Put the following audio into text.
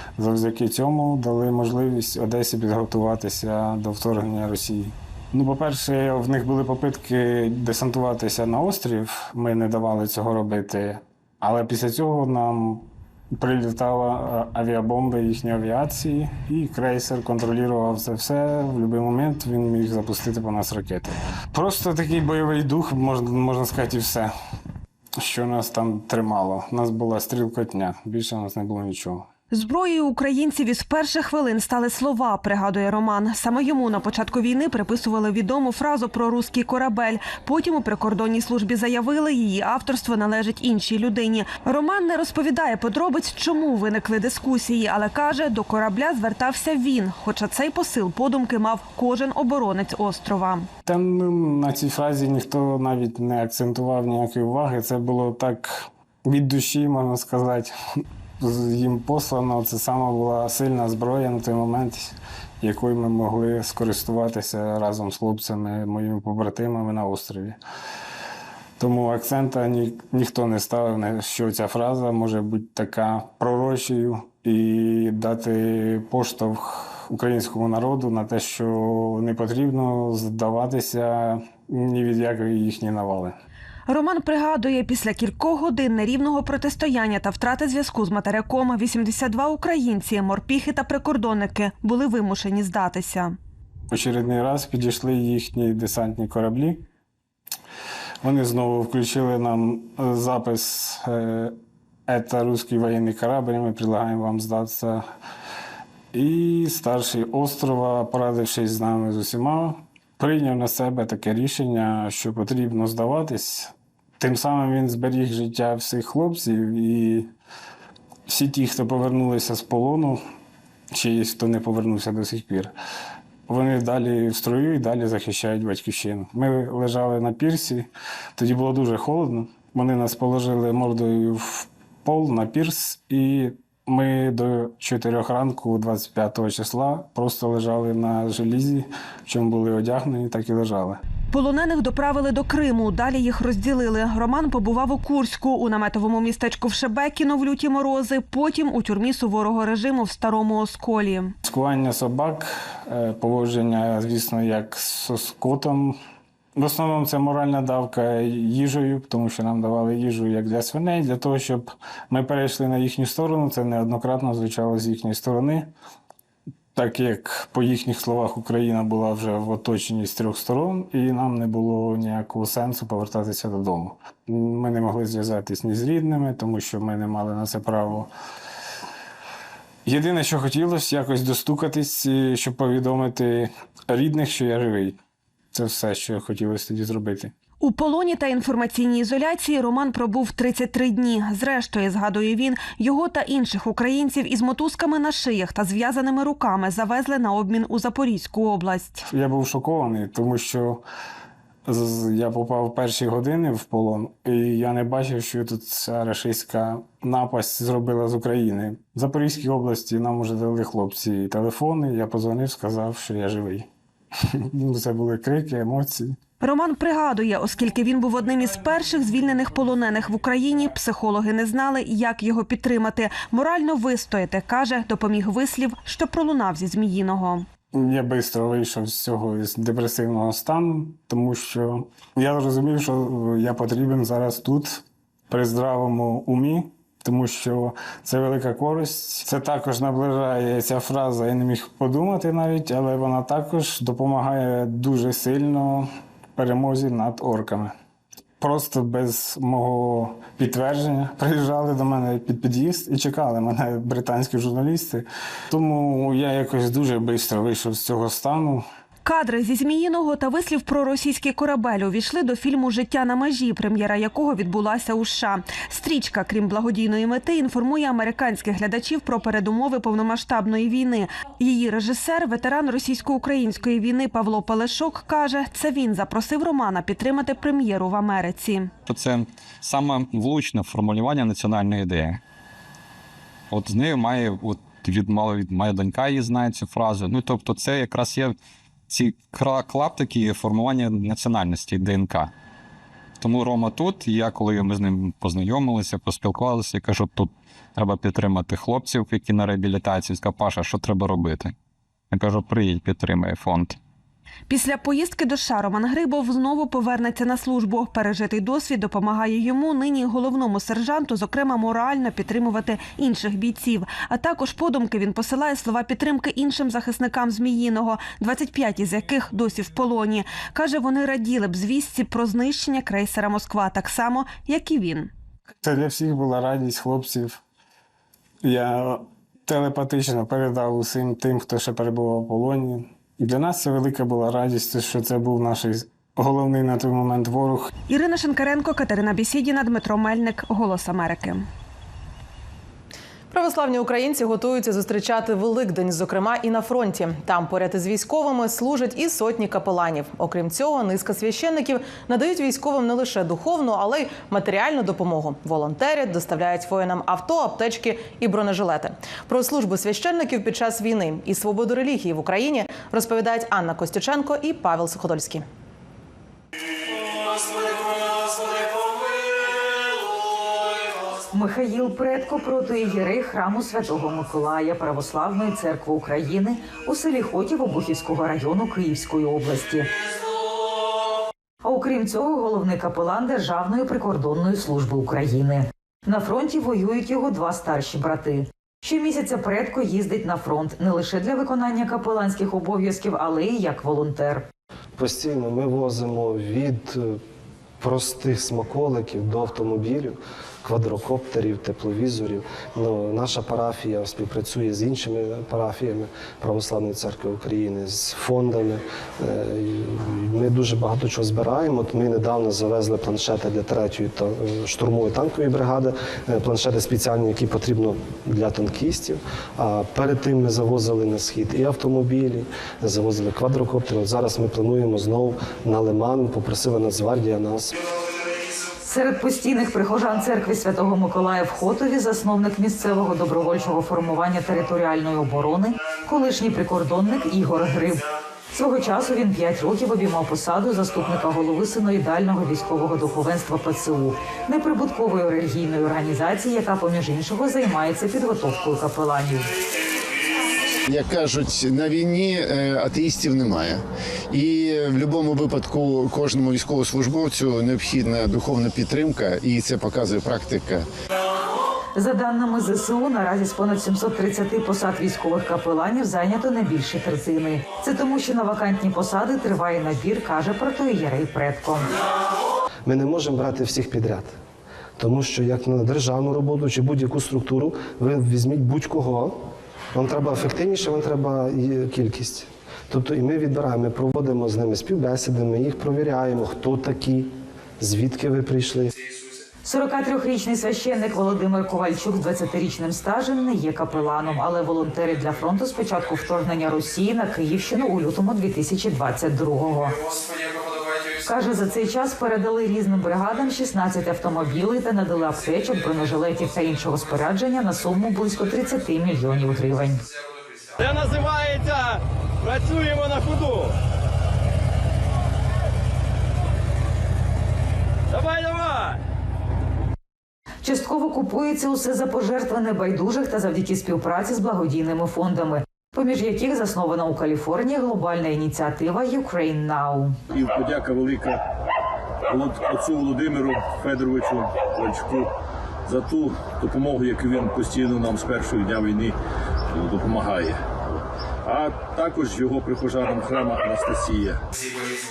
Завдяки цьому дали можливість Одесі підготуватися до вторгнення Росії. Ну, по-перше, в них були попитки десантуватися на острів. Ми не давали цього робити. Але після цього нам прилітала е, авіабомба їхньої авіації, і крейсер контролював це все. В будь-який момент він міг запустити по нас ракети. Просто такий бойовий дух, можна, можна сказати, і все, що нас там тримало. У нас була стрілкотня, більше у нас не було нічого. Зброєю українців із перших хвилин стали слова, пригадує Роман. Саме йому на початку війни приписували відому фразу про руський корабель. Потім у прикордонній службі заявили, її авторство належить іншій людині. Роман не розповідає подробиць, чому виникли дискусії, але каже, до корабля звертався він. Хоча цей посил подумки мав кожен оборонець острова. Та ну, на цій фразі ніхто навіть не акцентував ніякої уваги. Це було так від душі, можна сказати. Їм послано це сама була сильна зброя на той момент, якою ми могли скористуватися разом з хлопцями, моїми побратимами на острові. Тому акцента ні, ніхто не ставив, що ця фраза може бути така пророчою і дати поштовх українському народу на те, що не потрібно здаватися ні від якої їхні навали. Роман пригадує, після кількох годин нерівного протистояння та втрати зв'язку з материком 82 українці, морпіхи та прикордонники були вимушені здатися. очередний раз підійшли їхні десантні кораблі. Вони знову включили нам е, запис е, «Это русский воєнний корабль, ми предлагаємо вам здатися. І старший острова, порадившись з нами з усіма, прийняв на себе таке рішення, що потрібно здаватись. Тим самим він зберіг життя всіх хлопців і всі ті, хто повернулися з полону, чи хто не повернувся до сих пір, вони далі в строю і далі захищають батьківщину. Ми лежали на пірсі, тоді було дуже холодно. Вони нас положили мордою в пол на пірс, і ми до 4 ранку, 25 числа, просто лежали на желізі, в чому були одягнені, так і лежали. Полонених доправили до Криму. Далі їх розділили. Роман побував у Курську, у наметовому містечку в Шебекіно в люті морози. Потім у тюрмі суворого режиму в старому осколі. Скування собак, е, поводження, звісно, як з скотом, В основному це моральна давка їжею, тому що нам давали їжу як для свиней, для того, щоб ми перейшли на їхню сторону. Це неоднократно звучало з їхньої сторони. Так як по їхніх словах Україна була вже в оточенні з трьох сторон, і нам не було ніякого сенсу повертатися додому. Ми не могли зв'язатись ні з рідними, тому що ми не мали на це право. Єдине, що хотілося, якось достукатись, щоб повідомити рідних, що я живий. Це все, що хотілося тоді зробити. У полоні та інформаційній ізоляції Роман пробув 33 дні. Зрештою, згадує він, його та інших українців із мотузками на шиях та зв'язаними руками завезли на обмін у Запорізьку область. Я був шокований, тому що я попав в перші години в полон, і я не бачив, що тут ця рашистська напасть зробила з України. В Запорізькій області нам вже дали хлопці телефони. Я позвонив, сказав, що я живий. Це були крики, емоції. Роман пригадує, оскільки він був одним із перших звільнених полонених в Україні, психологи не знали, як його підтримати. Морально вистояти, каже, допоміг вислів, що пролунав зі Зміїного. Я швидко вийшов з цього із депресивного стану, тому що я зрозумів, що я потрібен зараз тут, при здравому умі, тому що це велика користь. Це також наближає ця фраза, я не міг подумати навіть, але вона також допомагає дуже сильно перемозі над орками. Просто без мого підтвердження приїжджали до мене під під'їзд і чекали мене британські журналісти. Тому я якось дуже швидко вийшов з цього стану. Кадри зі Зміїного та вислів про російський корабель увійшли до фільму Життя на межі, прем'єра якого відбулася у США. Стрічка, крім благодійної мети, інформує американських глядачів про передумови повномасштабної війни. Її режисер, ветеран російсько-української війни Павло Пелешок, каже, це він запросив Романа підтримати прем'єру в Америці. це саме влучне формулювання національної ідеї. От з нею має, от від мало від моя донька її знає цю фразу. Ну тобто, це якраз є ці клаптики формування національності ДНК. Тому Рома тут, я, коли ми з ним познайомилися, поспілкувалися, я кажу, тут треба підтримати хлопців, які на реабілітації. Сказав, Паша, що треба робити? Я кажу, приїдь, підтримай фонд. Після поїздки до США Роман Грибов знову повернеться на службу. Пережитий досвід допомагає йому нині головному сержанту, зокрема морально підтримувати інших бійців. А також подумки він посилає слова підтримки іншим захисникам Зміїного, 25 із яких досі в полоні. каже, вони раділи б звістці про знищення крейсера Москва, так само як і він. Це для всіх була радість хлопців. Я телепатично передав усім тим, хто ще перебував в полоні. І для нас це велика була радість, що це був наш головний на той момент ворог. Ірина Шенкаренко, Катерина Бісідіна, Дмитро Мельник, Голос Америки. Православні українці готуються зустрічати Великдень, зокрема і на фронті. Там поряд із військовими служать і сотні капеланів. Окрім цього, низка священників надають військовим не лише духовну, але й матеріальну допомогу. Волонтерять, доставляють воїнам авто, аптечки і бронежилети. Про службу священників під час війни і свободу релігії в Україні розповідають Анна Костюченко і Павел Суходольський. Михаїл Предко протоігерей храму Святого Миколая Православної церкви України у селі Хотів Обухівського району Київської області. А окрім цього, головний капелан Державної прикордонної служби України. На фронті воюють його два старші брати. Щомісяця предко їздить на фронт не лише для виконання капеланських обов'язків, але й як волонтер. Постійно ми возимо від е, простих смаколиків до автомобілів, квадрокоптерів, тепловізорів. Ну, наша парафія співпрацює з іншими парафіями Православної церкви України, з фондами. Е, Ми дуже багато чого збираємо. От Ми недавно завезли планшети для третьої та- е, штурмової танкової бригади, е, планшети спеціальні, які потрібно для танкістів. А перед тим ми завозили на схід і автомобілі, завозили квадрокоптери. От зараз ми плануємо знову на Лиман. Попросила Нацгвардія нас. Серед постійних прихожан церкви Святого Миколая в Хотові засновник місцевого добровольчого формування територіальної оборони, колишній прикордонник Ігор Гриб. Свого часу він п'ять років обіймав посаду заступника голови синоїдального військового духовенства ПЦУ, неприбуткової релігійної організації, яка, поміж іншого, займається підготовкою капеланів. Як кажуть, на війні е, атеїстів немає. І в будь-якому випадку кожному військовослужбовцю необхідна духовна підтримка, і це показує практика. За даними ЗСУ, наразі з понад 730 посад військових капеланів зайнято не більше третини. Це тому, що на вакантні посади триває набір, каже протоієрей предко. Ми не можемо брати всіх підряд. Тому що як на державну роботу чи будь-яку структуру, ви візьміть будь-кого, вам треба ефективніше, вам треба кількість. Тобто і ми відбираємо, ми проводимо з ними співбесіди, ми їх провіряємо, хто такі, звідки ви прийшли. 43-річний священник Володимир Ковальчук з 20-річним стажем не є капеланом, але волонтерить для фронту з початку вторгнення Росії на Київщину у лютому 2022-го. Каже, за цей час передали різним бригадам 16 автомобілей та надали аптечок, бронежилетів та іншого спорядження на суму близько 30 мільйонів гривень. Це називається працюємо на ходу. Давай, давай! Частково купується усе за пожертви небайдужих та завдяки співпраці з благодійними фондами, поміж яких заснована у Каліфорнії глобальна ініціатива Ukraine Now. І подяка велика отцу Володимиру Федоровичу Вальчуку за ту допомогу, яку він постійно нам з першого дня війни е, допомагає. А також його прихожанам храма Анастасія.